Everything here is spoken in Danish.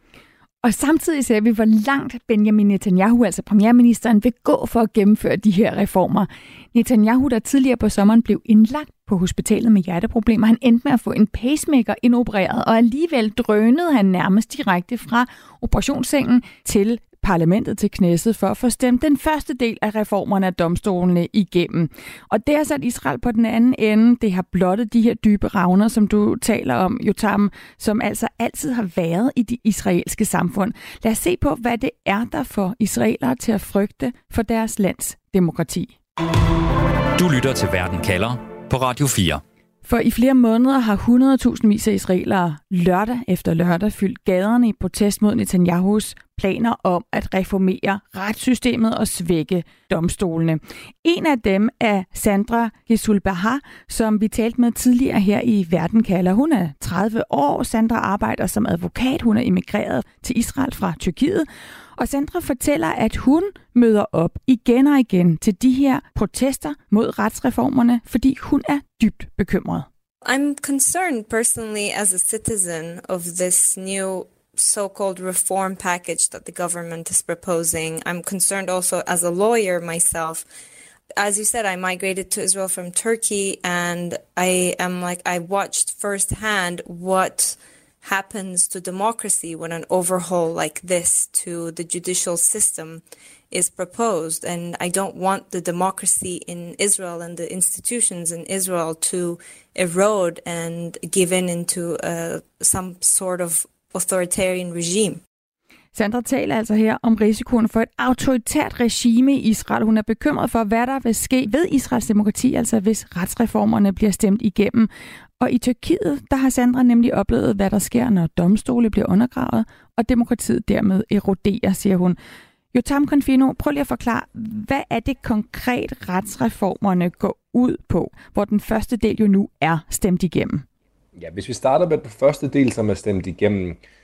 Og samtidig ser vi, hvor langt Benjamin Netanyahu, altså premierministeren, vil gå for at gennemføre de her reformer. Netanyahu, der tidligere på sommeren blev indlagt på hospitalet med hjerteproblemer, han endte med at få en pacemaker indopereret, og alligevel drønede han nærmest direkte fra operationssengen til parlamentet til knæsset for at få stemt den første del af reformerne af domstolene igennem. Og det har sat Israel på den anden ende. Det har blottet de her dybe ravner, som du taler om, Jotam, som altså altid har været i de israelske samfund. Lad os se på, hvad det er, der får israelere til at frygte for deres lands demokrati. Du lytter til Verden kalder på Radio 4. For i flere måneder har 100.000 vis af israelere lørdag efter lørdag fyldt gaderne i protest mod Netanyahus planer om at reformere retssystemet og svække domstolene. En af dem er Sandra Gisulbahar, som vi talte med tidligere her i Verden kalder. Hun er 30 år. Sandra arbejder som advokat. Hun er emigreret til Israel fra Tyrkiet. Og Sandra fortæller, at hun møder op igen og igen til de her protester mod retsreformerne, fordi hun er dybt bekymret. I'm concerned personally as a citizen of this new so-called reform package that the government is proposing. I'm concerned also as a lawyer myself. As you said, I migrated to Israel from Turkey and I am like, I watched firsthand what happens to democracy when an overhaul like this to the judicial system is proposed. And I don't want the democracy in Israel and the institutions in Israel to erode and give in into uh, some sort of authoritarian regime. Sandra taler altså her om risikoen for et autoritært regime i Israel. Hun er bekymret for, hvad der vil ske ved Israels demokrati, altså hvis retsreformerne bliver stemt igennem. Og i Tyrkiet, der har Sandra nemlig oplevet, hvad der sker, når domstole bliver undergravet, og demokratiet dermed eroderer, siger hun. Jotam Confino, prøv lige at forklare, hvad er det konkret retsreformerne går ud på, hvor den første del jo nu er stemt igennem? Ja, hvis vi starter med den første del, som er stemt igennem,